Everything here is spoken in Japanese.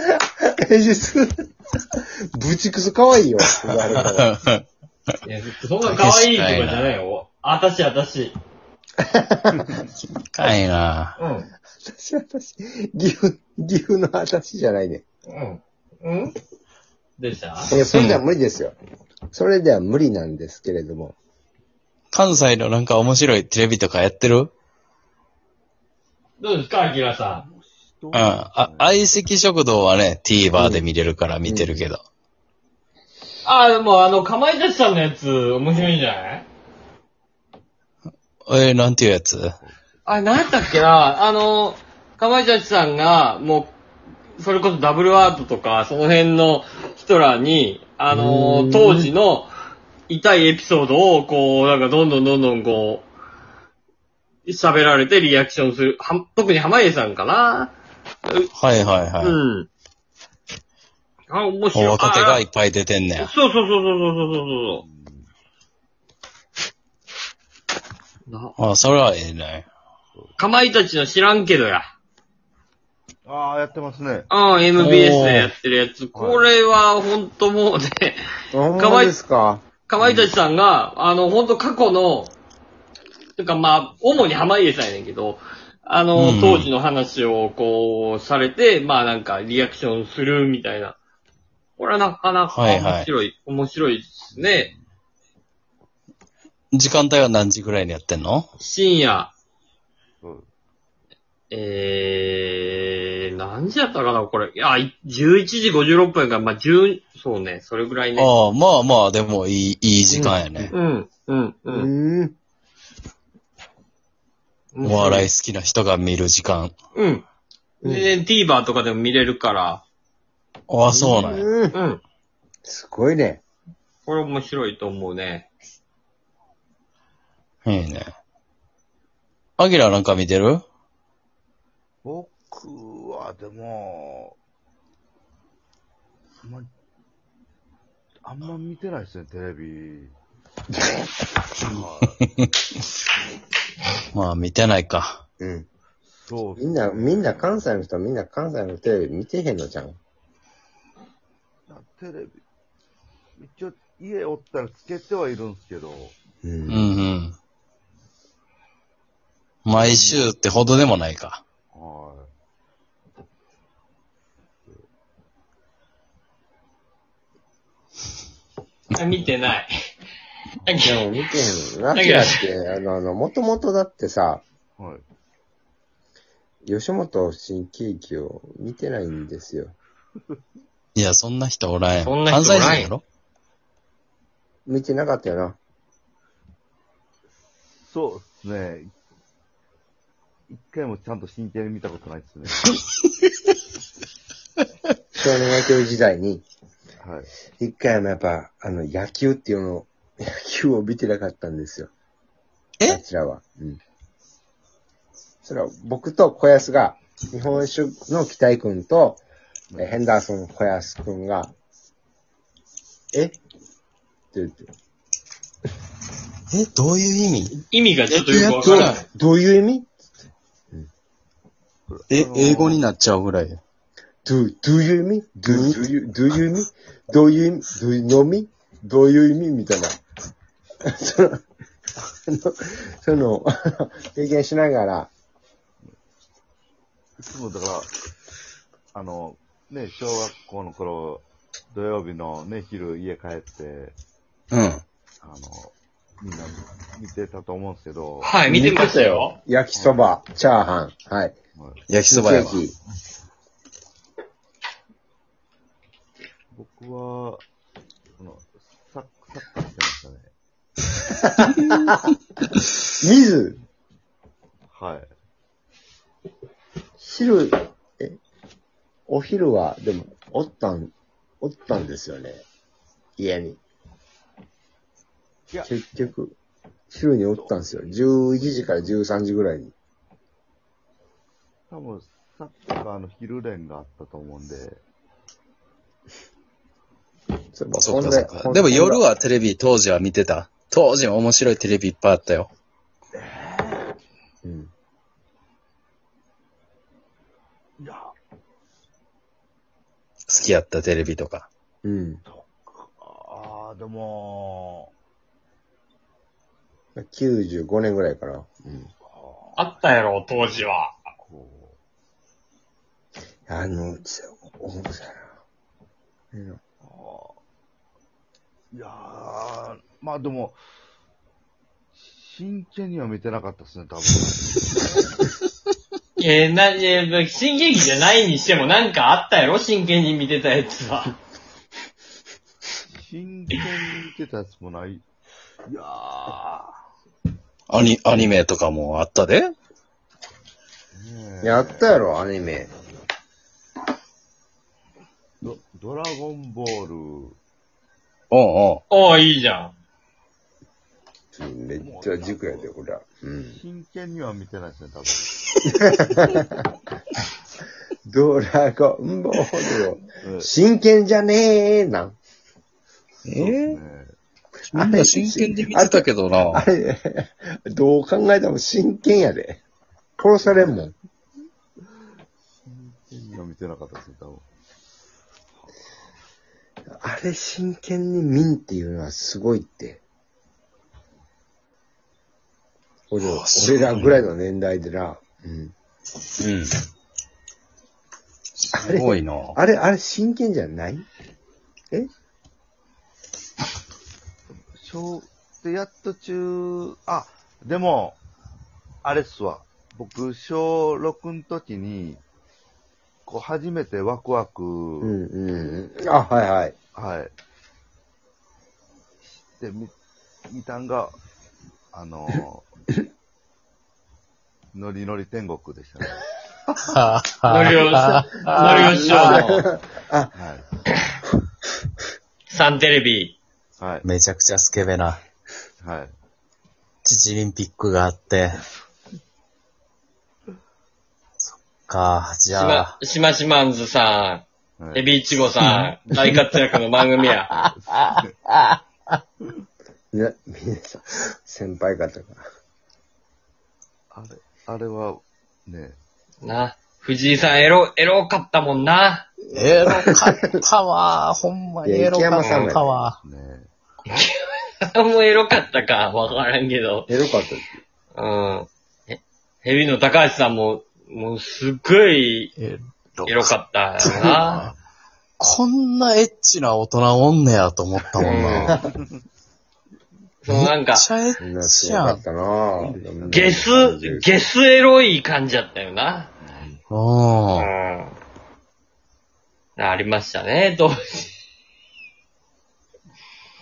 芸術、ぶちくそ可愛いよ、あれから いや、そんな可愛いとかじゃないよ。あたしあたし。かいな。うん。私、私、岐阜、岐阜の私じゃないね。うん。うんでしたいや、それでは無理ですよ。それでは無理なんですけれども。関西のなんか面白いテレビとかやってるどうですか、アキラさん。うん。あ、相席食堂はね、TVer で見れるから見てるけど。あ、でもあの、かまいたちさんのやつ、面白いんじゃないえー、なんていうやつあ、なんやったっけなあの、かまいたちさんが、もう、それこそダブルアートとか、その辺の人らに、あの、当時の痛いエピソードを、こう、なんかどんどんどんどんこう、喋られてリアクションする。は特に濱家さんかな、はいはいはい。うん。あ、面白い。若手がいいっぱい出てんねや。そうそうそうそうそうそうそう。なあ、それはええね。かまいたちの知らんけどや。あー、やってますね。うん、MBS でやってるやつ。これは、ほんともうね、ほんかわまいですかかまいたちさんが、あの、ほんと過去の、とかまあ、主に濱家さんやねんけど、あの、うん当時の話をこう、されて、まあなんかリアクションするみたいな。これはなかなかはいはい面白い、面白いですね。時間帯は何時ぐらいにやってんの深夜、うん。えー、何時だったかな、これ。いや、い11時56分から、まあ10、そうね、それぐらいね。ああ、まあまあ、でもいい、いい時間やね。うん、うん、ううん。ーん。お笑い好きな人が見る時間。うん。で、TVer とかでも見れるから、ああ、そうなんや。うん。うん。すごいね。これ面白いと思うね。いいね。アギラなんか見てる僕は、でも、あんま、あんま見てないですね、テレ ビ。はいまあ、見てないか。うん。そうみんな、みんな関西の人みんな関西のテレビ見てへんのじゃん。テレビ、一応、家おったらつけてはいるんですけど、うう。んんうん。毎週ってほどでもないか。はあ見てない。でも見てへんの。なきだって、あの、あの、もともとだってさ、い。はい。吉本新喜劇を見てないんですよ。いや、そんな人おらんやん。そんな人お関西らん人やろ見てなかったよな。そうですね。一回もちゃんと真剣に見たことないですね。少年野球時代に。はい。一回もやっぱ、あの、野球っていうのを、野球を見てなかったんですよ。えあちらは。うん。それは僕と小安が、日本酒の北井くんと、えヘンダーソン小安くんが、えって言って、え、どういう意味 意味がちょっとよくわかどうらない。どういう意味えあ、の英語になっちゃうぐらいや。どう、どういう意味どうどういう、どういう意味どういう意味どういうのみどういう意味みたいな。 その、あの、その、 経験しながら、いつもだから、あの、ね、小学校の頃、土曜日のね、昼家帰って、うあん。の、みんな見てたと思うんですけど、はい、見てましたよ。焼きそば、チャーハン、ははい。い焼きそばやわ。ケーキ僕は、その、サッサッカーしてましたね。水、はい。汁、え、お昼は、でも、おったん、おったんですよね。家に。いや結局、昼におったんですよ。11時から13時ぐらいに。多分、サッカーの昼練があったと思うんで、そうそっかそっか。でも夜、はテレビ当時は見てた。当時も面白いテレビいっぱいあったよ。ほんでほんでいや、好きやったテレビとか。うん。うんああ、でも、 95年ぐらいかな。うん。あったやろ、当時は。こあの、ちお思ったな。うんう、あーいやー、まあでも、真剣には見てなかったですね、多分。えー、な、えー、新劇じゃないにしてもなんかあったやろ真剣に見てたやつ は。真剣に見てたやつもない。いやアニ、アニメとかもあったでー、ねえやったやろ、アニメ。ドドラゴンボール、おうおー、いいじゃん。うんめっちゃ軸やで、これは。うん。真剣には見てないですね、多分。ドラゴンボーえル。真剣じゃねーなおん。う。ええねみんな真剣で見てたけどあな。れ、どう考えても真剣やで。殺されんもん。真剣には見てなかったですね、多分。あれ、真剣に民っていうのはすごいって。俺あそう俺らぐらいの年代でな、うん。うん。すごいな。あれ、あれ、真剣じゃないえ小、で、やっと中、あ、でも、あれっすわ。僕、小6の時に、こう、初めてワクワク、うんうん。あ、はいはい。はい。で、み、みたんが、あの ーノリノリ天国でしたね。ノリオシノリオシショーのはい。サンテレビ。はい。めちゃくちゃスケベな。はい。父リンピックがあって。そっか、じしゃまあ、、しましまんずさはん、エい、ビイチゴさん、大活躍の番組 や。ね、皆さん、先輩方が。あれ、あれは、ね、な、藤井さんエロ、エロかったもんな。エロかったわ。ほんまにエロかったわ。ね、もうエロかったか、わからんけど。エロかったです。うん。えヘビの高橋さんも、もうすっごいエロエロかったよな。こんなエッチな大人おんねやと思ったもんな。そのなんめかっ、ちゃエみんなッすチごやかんっ。たなぁ。ゲス、ゲスエロい感じだったよな。ううん。ん。ありましたね、当時。